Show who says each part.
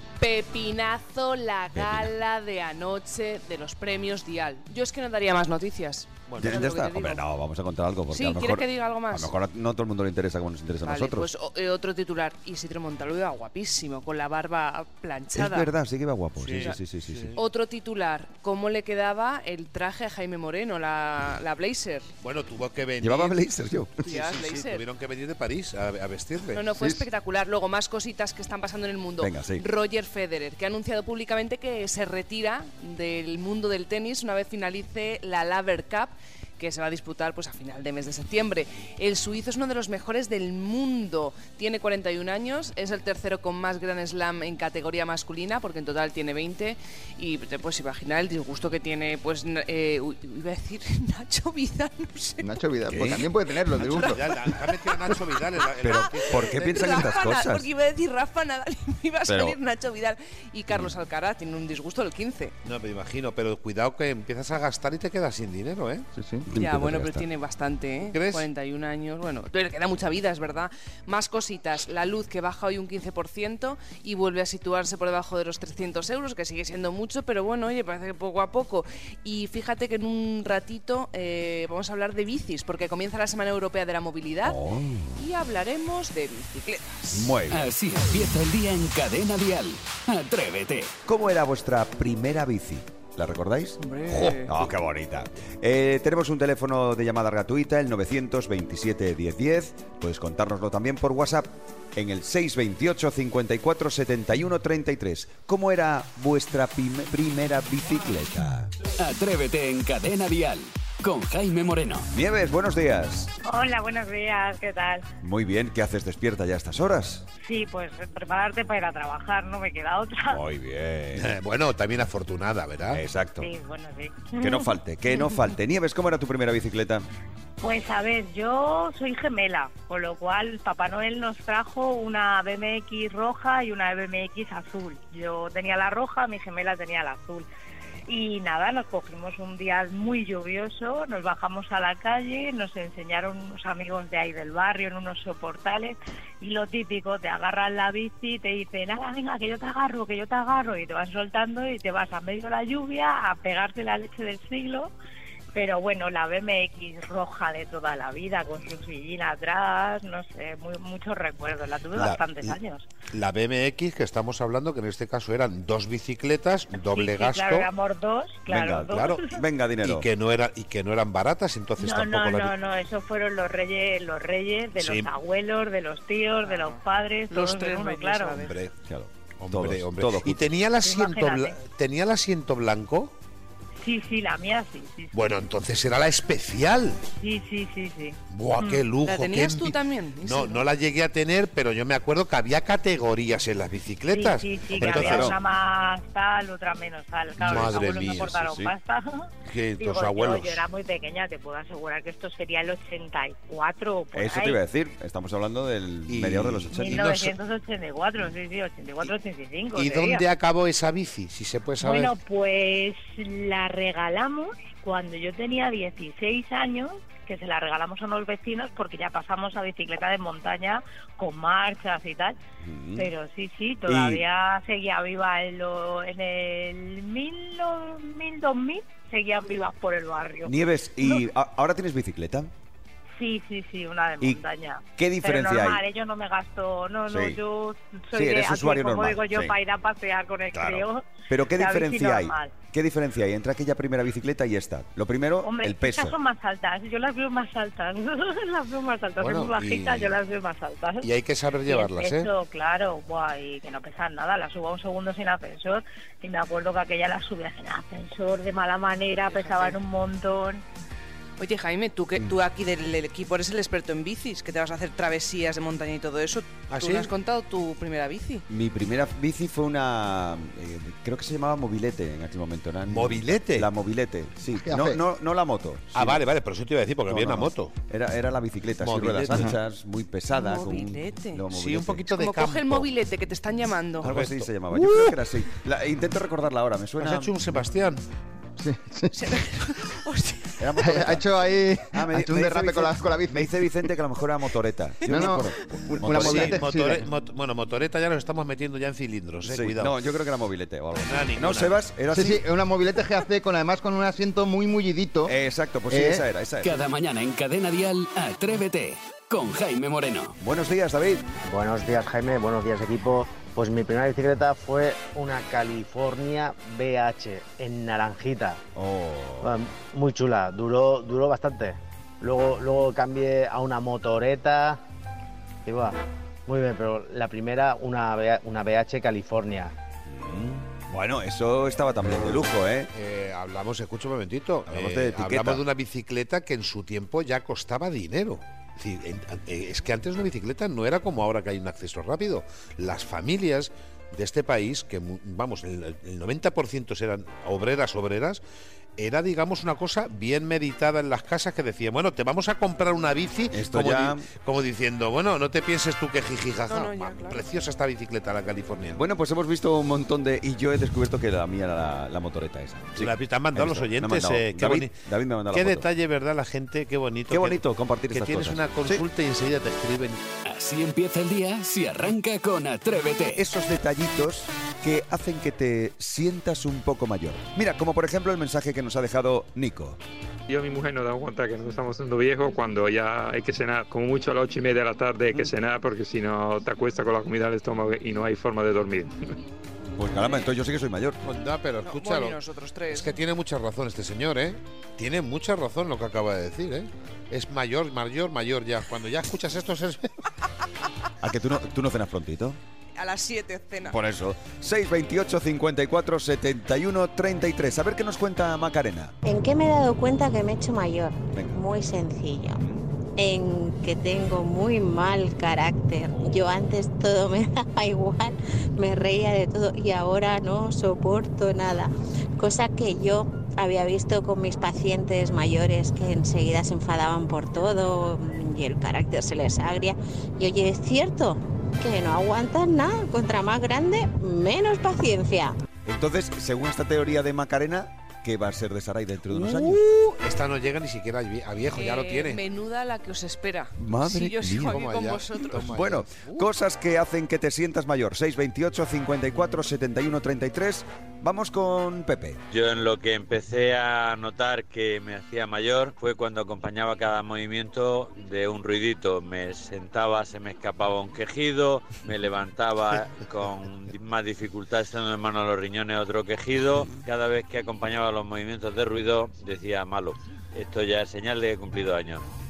Speaker 1: Pepinazo la
Speaker 2: Pepina.
Speaker 1: gala de anoche de los premios Dial. Yo es que no daría más noticias.
Speaker 3: Bueno,
Speaker 2: Ya,
Speaker 1: es
Speaker 2: ya
Speaker 1: Pues lo que
Speaker 2: está.
Speaker 1: te digo.
Speaker 2: Hombre, no, vamos a contar algo. Porque
Speaker 1: Sí,
Speaker 2: a lo
Speaker 1: ¿quieres
Speaker 2: mejor-
Speaker 1: que diga algo más?
Speaker 2: A lo mejor no todo el mundo le interesa como nos interesa a
Speaker 1: Vale,
Speaker 2: nosotros.
Speaker 1: pues o- eh, otro titular. Isidro Montalvo guapísimo, con la barba
Speaker 2: es
Speaker 1: planchada.
Speaker 2: verdad, sí que va guapo. Sí, sí,
Speaker 3: Sí.
Speaker 2: sí, sí. sí, sí.
Speaker 1: Otro titular, ¿cómo le quedaba el traje a Jaime Moreno, la, la blazer?
Speaker 3: Bueno, tuvo que venir.
Speaker 2: Llevaba blazer yo.
Speaker 3: Sí,
Speaker 1: Llevaba
Speaker 3: sí, sí,
Speaker 1: blazer.
Speaker 3: tuvieron que venir de París a, a vestirle.
Speaker 1: No, no, fue
Speaker 4: Sí, sí.
Speaker 1: espectacular. Luego, más cositas que están pasando en el mundo.
Speaker 2: Venga, sí.
Speaker 1: Roger Federer, que ha anunciado públicamente que se retira del mundo del tenis una vez finalice la Laver Cup que se va a disputar pues a final de mes de septiembre. El suizo es uno de los mejores del mundo. Tiene 41 años, es el tercero con más Grand Slam en categoría masculina, porque en total tiene 20 y te puedes imaginar el disgusto que tiene pues na- eh, uy, iba a decir Nacho Vidal, no sé.
Speaker 4: Nacho Vidal,
Speaker 2: ¿Qué?
Speaker 4: pues también puede tenerlo,
Speaker 3: Nacho
Speaker 4: disgusto.
Speaker 3: Vidal, ha metido a Nacho Vidal en la- en la
Speaker 2: Pero,
Speaker 3: noticia.
Speaker 2: ¿por qué piensan en estas
Speaker 1: Rafa Nadal,
Speaker 2: cosas?
Speaker 1: porque iba a decir Rafa Nadal y me iba a
Speaker 2: Pero-
Speaker 1: salir Nacho Vidal. Y Carlos Alcaraz tiene un disgusto del 15.
Speaker 3: No, me imagino, pero cuidado que empiezas a gastar y te quedas sin dinero, ¿eh?
Speaker 4: Sí, sí.
Speaker 1: Ya, bueno, pero
Speaker 2: está.
Speaker 1: tiene bastante, ¿eh?
Speaker 3: ¿Crees?
Speaker 1: 41 años, bueno, pero le queda mucha vida, es verdad. Más cositas, la luz que baja hoy un 15% y vuelve a situarse por debajo de los 300 euros, que sigue siendo mucho, pero bueno, oye, parece que poco a poco. Y fíjate que en un ratito eh, vamos a hablar de bicis, porque comienza la Semana Europea de la Movilidad
Speaker 2: Oh,
Speaker 1: y hablaremos de bicicletas.
Speaker 2: muy bien.
Speaker 5: Así empieza el día en Cadena Dial. Atrévete.
Speaker 2: ¿Cómo era vuestra primera bici? ¿La recordáis?
Speaker 1: Hombre.
Speaker 2: ¡Jo! ¡Oh, qué bonita! Eh, tenemos un teléfono de llamada gratuita, el 927-1010. Puedes contárnoslo también por WhatsApp en el 628 54 71 33. ¿Cómo era vuestra pime- primera bicicleta?
Speaker 5: Atrévete en Cadena Dial. Con Jaime Moreno.
Speaker 2: Nieves, buenos días.
Speaker 6: Hola, buenos días, ¿qué tal?
Speaker 2: Muy bien, ¿qué haces despierta ya a estas horas?
Speaker 6: Sí, pues prepararte para ir a trabajar, no me queda otra.
Speaker 2: Muy bien.
Speaker 3: Eh, Bueno, también afortunada, ¿verdad?
Speaker 2: Exacto.
Speaker 6: Sí, bueno, sí.
Speaker 2: Que no falte, que no falte. Nieves, ¿cómo era tu primera bicicleta?
Speaker 6: Pues a ver, yo soy gemela, con lo cual Papá Noel nos trajo una BMX roja y una BMX azul. Yo tenía la roja, mi gemela tenía la azul. Y nada, nos cogimos un día muy lluvioso, nos bajamos a la calle, nos enseñaron unos amigos de ahí del barrio en unos soportales y lo típico, te agarran la bici y te dicen, nada, venga, que yo te agarro, que yo te agarro y te van soltando y te vas a medio de la lluvia a pegarte la leche del siglo Pero bueno, la BMX roja de toda la vida, con su sillina atrás, no sé, muy- muchos recuerdos. La tuve
Speaker 3: La-
Speaker 6: bastantes años.
Speaker 3: La BMX que estamos hablando, que en este caso eran dos bicicletas, doble
Speaker 6: Sí, sí,
Speaker 3: gasto.
Speaker 6: Claro, éramos dos, claro.
Speaker 2: venga,
Speaker 6: dos.
Speaker 3: claro.
Speaker 2: Venga, dinero.
Speaker 3: y que no era y que no eran baratas entonces
Speaker 6: No,
Speaker 3: tampoco
Speaker 6: no,
Speaker 3: las-
Speaker 6: no, no, esos fueron los reyes, los reyes de
Speaker 3: Sí.
Speaker 6: los abuelos, de los tíos, de los padres, todos
Speaker 1: Los
Speaker 6: en
Speaker 1: tres
Speaker 6: uno,
Speaker 1: reyes,
Speaker 6: claro.
Speaker 1: ¿sabes?
Speaker 3: hombre
Speaker 2: Claro,
Speaker 3: hombre
Speaker 2: todos,
Speaker 3: hombre
Speaker 2: todos
Speaker 3: y
Speaker 2: juntos.
Speaker 3: tenía el asiento
Speaker 6: Imagínate.
Speaker 3: bla- tenía el asiento blanco
Speaker 6: Sí, sí, la mía sí, sí, sí,
Speaker 3: bueno entonces era la especial
Speaker 6: sí, sí, sí, sí.
Speaker 3: Buah,
Speaker 6: Mm.
Speaker 3: qué lujo.
Speaker 1: ¿La
Speaker 3: qué
Speaker 1: tenías tú
Speaker 3: envi-
Speaker 1: también?
Speaker 3: No,
Speaker 1: Isidro?
Speaker 3: no la llegué a tener, pero yo me acuerdo que había categorías en las bicicletas.
Speaker 6: Sí, sí, sí,
Speaker 2: Hombre,
Speaker 6: que había
Speaker 2: claro.
Speaker 6: una más tal, otra menos tal. Claro, los
Speaker 3: Madre
Speaker 6: abuelos
Speaker 3: mía, sí,
Speaker 6: no aportaron
Speaker 2: sí.
Speaker 6: pasta.
Speaker 3: Que
Speaker 6: Digo,
Speaker 3: tus
Speaker 6: yo-
Speaker 3: abuelos.
Speaker 6: Yo, era muy pequeña, te puedo asegurar que esto sería el 84 o por
Speaker 2: Eso te
Speaker 6: ahí.
Speaker 2: iba a decir. Estamos hablando del
Speaker 3: Y-
Speaker 2: mediados de los 80.
Speaker 3: y no-
Speaker 6: 1984, sí, sí, 84, 85.
Speaker 3: ¿Y
Speaker 6: sería.
Speaker 3: dónde acabó esa bici? Si se puede saber.
Speaker 6: Bueno, pues la regalamos cuando yo tenía 16 años, que se la regalamos a unos vecinos porque ya pasamos a bicicleta de montaña con marchas y tal.
Speaker 2: Mm.
Speaker 6: Pero sí, sí, todavía seguía viva en, lo- en el 1000, no- 1000, 2000, seguían vivas por el barrio.
Speaker 2: Nieves, ¿y a- ahora tienes bicicleta?
Speaker 6: Sí, sí, sí, una de
Speaker 2: ¿Y
Speaker 6: montaña.
Speaker 2: qué
Speaker 6: Pero
Speaker 2: diferencia
Speaker 6: normal,
Speaker 2: hay?
Speaker 6: eh, yo no me gasto, no, no,
Speaker 2: Sí.
Speaker 6: yo soy
Speaker 2: Sí,
Speaker 6: de
Speaker 2: eres
Speaker 6: aquí,
Speaker 2: usuario
Speaker 6: como
Speaker 2: normal,
Speaker 6: digo yo,
Speaker 2: sí.
Speaker 6: para ir a pasear con el
Speaker 2: Claro.
Speaker 6: crío.
Speaker 2: Pero ¿qué
Speaker 6: la bici
Speaker 2: diferencia hay?
Speaker 6: normal.
Speaker 2: ¿Qué diferencia hay entre aquella primera bicicleta y esta? Lo primero,
Speaker 6: Hombre,
Speaker 2: el
Speaker 6: estas
Speaker 2: peso.
Speaker 6: son más altas, yo las veo más altas, las veo más altas,
Speaker 3: Bueno,
Speaker 6: son muy bajitas,
Speaker 3: y-
Speaker 6: yo las veo más altas.
Speaker 3: Y hay que saber
Speaker 6: Y el
Speaker 3: llevarlas, ¿eh?
Speaker 6: peso, claro, buah, y que no pesan nada, la subo a un segundo sin ascensor y me acuerdo que aquella la subía sin ascensor de mala manera, pesaban un montón.
Speaker 1: Oye, Jaime, tú, que,
Speaker 3: Mm.
Speaker 1: tú aquí del, del equipo eres el experto en bicis, que te vas a hacer travesías de montaña y todo eso.
Speaker 3: ¿Ah,
Speaker 1: ¿Tú
Speaker 3: sí?
Speaker 1: no has contado tu primera bici?
Speaker 2: Mi primera bici fue una. eh, creo que se llamaba Mobilete en aquel momento. eran-
Speaker 3: ¿Mobilete?
Speaker 2: La Mobilete, sí.
Speaker 4: ¿Qué
Speaker 2: No,
Speaker 4: hace?
Speaker 2: no, no la moto.
Speaker 3: Ah,
Speaker 2: sino-
Speaker 3: vale, vale, pero eso te iba a decir porque
Speaker 2: no,
Speaker 3: había
Speaker 2: no,
Speaker 3: una
Speaker 2: no.
Speaker 3: moto.
Speaker 2: Era, era la bicicleta, así,
Speaker 3: Mobilete.
Speaker 2: ruedas anchas, muy pesada. con un-
Speaker 1: Mobilete.
Speaker 2: no,
Speaker 3: Sí, un poquito de
Speaker 1: Como
Speaker 3: campo.
Speaker 1: coge el mobilete que te están llamando.
Speaker 2: Algo así
Speaker 3: Correcto.
Speaker 2: se llamaba. Yo creo que era así. La- intento recordarla ahora, me
Speaker 3: Has
Speaker 2: suena.
Speaker 3: hecho un Sebastián.
Speaker 4: Sí, sí.
Speaker 1: Hostia.
Speaker 2: Era motoreta.
Speaker 4: Ha hecho ahí
Speaker 2: Ah, me
Speaker 4: ha
Speaker 2: di-
Speaker 4: hecho
Speaker 2: me
Speaker 4: un
Speaker 2: dice
Speaker 4: derrape con la,
Speaker 2: Vicente-
Speaker 4: con la
Speaker 2: Me
Speaker 4: bici.
Speaker 2: dice Vicente que a lo mejor era motoreta. Yo
Speaker 4: No, no,
Speaker 2: me acuerdo.
Speaker 4: un- una
Speaker 3: Sí,
Speaker 4: mobilete, sí,
Speaker 3: motore-
Speaker 4: venga.
Speaker 3: mot- bueno, motoreta ya nos estamos metiendo ya en cilindros, eh.
Speaker 2: Sí,
Speaker 3: Cuidado.
Speaker 2: No, yo creo que era mobilete o algo.
Speaker 3: Nada, ninguna.
Speaker 2: No, Sebas, era
Speaker 4: Sí,
Speaker 2: así.
Speaker 4: sí, una mobilete GAC con además con un asiento muy mullidito.
Speaker 2: Eh, exacto, pues sí,
Speaker 4: Eh.
Speaker 2: esa era, esa era.
Speaker 5: Cada mañana en Cadena Dial, Atrévete con Jaime Moreno.
Speaker 2: Buenos días, David.
Speaker 7: Buenos días Jaime, buenos días equipo. Pues mi primera bicicleta fue una California BH en naranjita.
Speaker 2: Oh.
Speaker 7: Ah, Muy chula, duró, duró bastante. Luego, luego cambié a una motoreta. Y buah, muy bien, pero la primera una, B- una BH California.
Speaker 2: Bueno, eso estaba también de lujo, ¿eh?
Speaker 3: Eh, hablamos, escucha un momentito.
Speaker 2: Hablamos
Speaker 3: eh,
Speaker 2: de etiqueta.
Speaker 3: hablamos de una bicicleta que en su tiempo ya costaba dinero. Es decir, en- eh, Es que antes una bicicleta no era como ahora que hay un acceso rápido. Las familias de este país, que mu- vamos, el el 90% eran obreras, obreras, era, digamos, una cosa bien meditada en las casas que decían, bueno, te vamos a comprar una bici,
Speaker 2: Esto
Speaker 3: como,
Speaker 2: ya-
Speaker 3: di- como diciendo, bueno, no te pienses tú que jiji, jaja.
Speaker 1: No, no, ya,
Speaker 3: Ma-
Speaker 1: claro.
Speaker 3: Preciosa esta bicicleta, la californiana.
Speaker 2: Bueno, pues hemos visto un montón de. Y yo he descubierto que la mía era la, la motoreta esa. Sí.
Speaker 3: La- te han mandado
Speaker 2: Ahí
Speaker 3: los
Speaker 2: está, me han
Speaker 3: oyentes.
Speaker 2: mandado.
Speaker 3: eh, qué
Speaker 2: David,
Speaker 3: boni-
Speaker 2: David me ha mandado
Speaker 3: Qué
Speaker 2: la foto.
Speaker 3: detalle, ¿verdad? La gente, qué bonito.
Speaker 2: Qué
Speaker 3: que-
Speaker 2: bonito compartir
Speaker 3: Que,
Speaker 2: estas
Speaker 3: tienes
Speaker 2: cosas.
Speaker 3: una consulta y enseguida te escriben.
Speaker 5: Así empieza el día si arranca con Atrévete.
Speaker 2: esos detallitos que hacen que te sientas un poco mayor. Mira, como por ejemplo el mensaje que nos ha dejado Nico.
Speaker 8: Yo y mi mujer nos damos cuenta que nos estamos haciendo viejos cuando ya hay que cenar, como mucho a las ocho y media de la tarde hay
Speaker 9: Mm.
Speaker 8: que cenar porque si no te acuestas con la comida en el estómago y no hay forma de dormir.
Speaker 2: Pues caramba, entonces yo sí que soy mayor.
Speaker 3: Onda, pero
Speaker 1: No,
Speaker 3: escúchalo.
Speaker 1: bueno, y nosotros tres.
Speaker 3: es que tiene mucha razón este señor, ¿eh? Tiene mucha razón lo que acaba de decir, ¿eh? Es mayor, mayor, mayor ya. Cuando ya escuchas esto, es...
Speaker 2: ¿A que tú no, tú no cenas prontito?
Speaker 1: A las 7 cena.
Speaker 3: Pues,
Speaker 2: Por eso. 628 54 71 33. A ver qué nos cuenta Macarena.
Speaker 10: ¿En qué me he dado cuenta que me he hecho mayor?
Speaker 2: Venga.
Speaker 10: Muy sencillo. En que tengo muy mal carácter. Yo antes todo me daba igual, me reía de todo y ahora no soporto nada. Cosa que yo había visto con mis pacientes mayores que enseguida se enfadaban por todo y el carácter se les agria. Y oye, es cierto que no aguantan nada. Contra más grande, menos paciencia.
Speaker 2: Entonces, según esta teoría de Macarena, qué va a ser de Sarai dentro de unos
Speaker 3: Uh,
Speaker 2: años.
Speaker 3: Esta no llega ni siquiera a vie- a viejo, ya lo
Speaker 1: Eh,
Speaker 3: tiene.
Speaker 1: Menuda la que os espera.
Speaker 2: Madre
Speaker 1: si yo sigo
Speaker 2: mía.
Speaker 1: aquí
Speaker 3: Toma
Speaker 1: con
Speaker 3: ya,
Speaker 1: vosotros.
Speaker 3: toma
Speaker 2: Bueno, cosas que hacen que te sientas mayor. 628 54 71 33. Vamos con Pepe.
Speaker 9: Yo en lo que empecé a notar que me hacía mayor fue cuando acompañaba cada movimiento de un ruidito. Me sentaba, se me escapaba un quejido, me levantaba con más dificultad estando en mano los riñones otro quejido. Cada vez que acompañaba los movimientos de ruido decía malo. Esto ya es señal de que he cumplido años.